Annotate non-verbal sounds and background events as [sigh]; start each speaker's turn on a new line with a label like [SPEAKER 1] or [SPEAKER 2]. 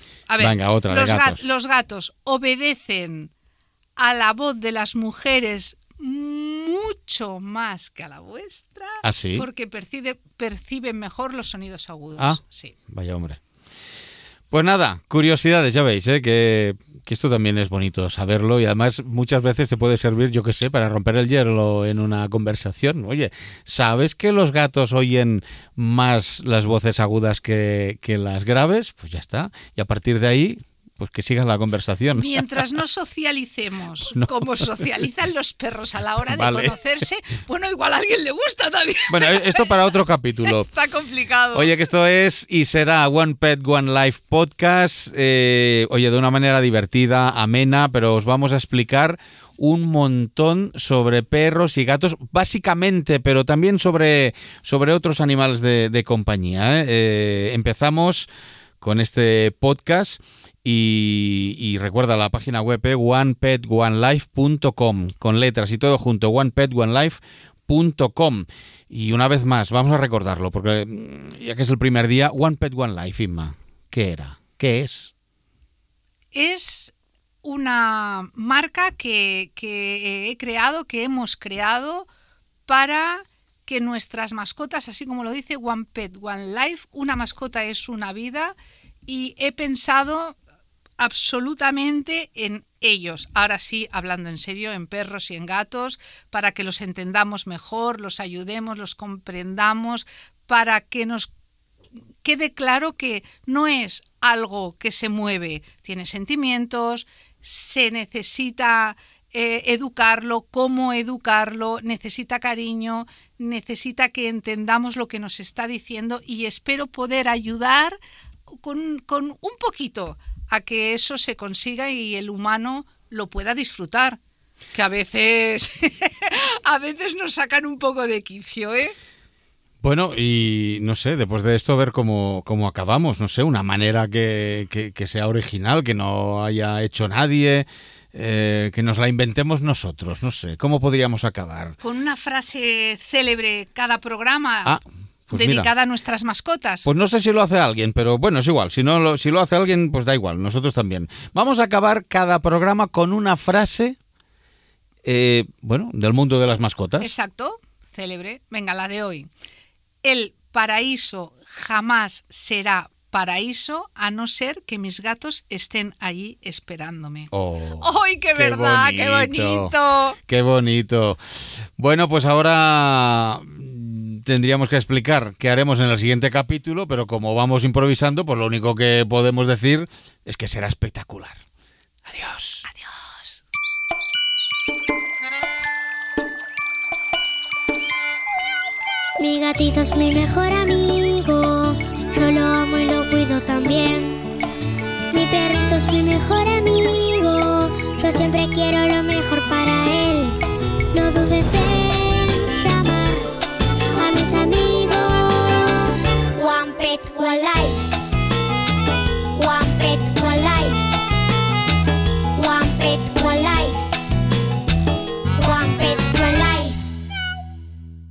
[SPEAKER 1] A ver,
[SPEAKER 2] Venga, otra de
[SPEAKER 1] los, ga-
[SPEAKER 2] gatos.
[SPEAKER 1] los gatos obedecen a la voz de las mujeres mucho más que a la vuestra.
[SPEAKER 2] ¿Ah, sí?
[SPEAKER 1] Porque percibe- perciben mejor los sonidos agudos.
[SPEAKER 2] Ah.
[SPEAKER 1] Sí.
[SPEAKER 2] vaya hombre. Pues nada, curiosidades, ya veis, ¿eh? que, que esto también es bonito saberlo y además muchas veces te puede servir, yo qué sé, para romper el hielo en una conversación. Oye, ¿sabes que los gatos oyen más las voces agudas que, que las graves? Pues ya está. Y a partir de ahí, pues que sigas la conversación.
[SPEAKER 1] Mientras no socialicemos
[SPEAKER 2] [laughs] No.
[SPEAKER 1] como socializan los perros a la hora de
[SPEAKER 2] Vale.
[SPEAKER 1] conocerse, bueno, igual a alguien le gusta también.
[SPEAKER 2] Bueno, esto para otro
[SPEAKER 1] [laughs]
[SPEAKER 2] capítulo.
[SPEAKER 1] Está complicado.
[SPEAKER 2] Oye, que esto es y será One Pet, One Life Podcast. eh, oye, de una manera divertida, amena, pero os vamos a explicar un montón sobre perros y gatos, básicamente, pero también sobre, sobre otros animales de, de compañía. ¿eh? Eh, empezamos con este podcast. Y, y recuerda la página web eh, onepetonelife.com con letras y todo junto, onepetonelife.com. Y una vez más, vamos a recordarlo, porque mm, ya que es el primer día, One Pet One Life, Inma, ¿qué era? ¿Qué es?
[SPEAKER 1] es una marca que, que he creado, que hemos creado para que nuestras mascotas, así como lo dice One Pet, One Life, una mascota es una vida y he pensado absolutamente en ellos. Ahora sí, hablando en serio, en perros y en gatos, para que los entendamos mejor, los ayudemos, los comprendamos, para que nos quede claro que no es algo que se mueve, tiene sentimientos, se necesita eh, educarlo, cómo educarlo, necesita cariño, necesita que entendamos lo que nos está diciendo y espero poder ayudar con, con un poquito a que eso se consiga y el humano lo pueda disfrutar. Que a veces, [laughs] a veces nos sacan un poco de quicio, ¿eh?
[SPEAKER 2] Bueno, y no sé, después de esto, a ver cómo, cómo acabamos. No sé, una manera que, que- que sea original, que no haya hecho nadie, eh, que nos la inventemos nosotros. No sé, ¿cómo podríamos acabar?
[SPEAKER 1] con una frase célebre cada programa
[SPEAKER 2] Ah, pues mira.
[SPEAKER 1] dedicada a nuestras mascotas.
[SPEAKER 2] Pues no sé si lo hace alguien, pero bueno, es igual. Si, no lo, si lo hace alguien, pues da igual, nosotros también. Vamos a acabar cada programa con una frase, eh, bueno, del mundo de las mascotas.
[SPEAKER 1] Exacto, célebre. Venga, la de hoy. El paraíso jamás será paraíso a no ser que mis gatos estén allí esperándome.
[SPEAKER 2] Oh,
[SPEAKER 1] ¡Ay, qué, verdad! ¡Qué bonito!
[SPEAKER 2] ¡Qué bonito! Bueno, pues ahora mm, tendríamos que explicar qué haremos en el siguiente capítulo, pero como vamos improvisando, pues lo único que podemos decir es que será espectacular. Adiós.
[SPEAKER 3] Mi gatito es mi mejor amigo, yo lo amo y lo cuido también. Mi perrito es mi mejor amigo, yo siempre quiero lo mejor para él. No dudes en llamar a mis amigos. One pet, one life. One pet, one life. One pet, one life. One pet, one life.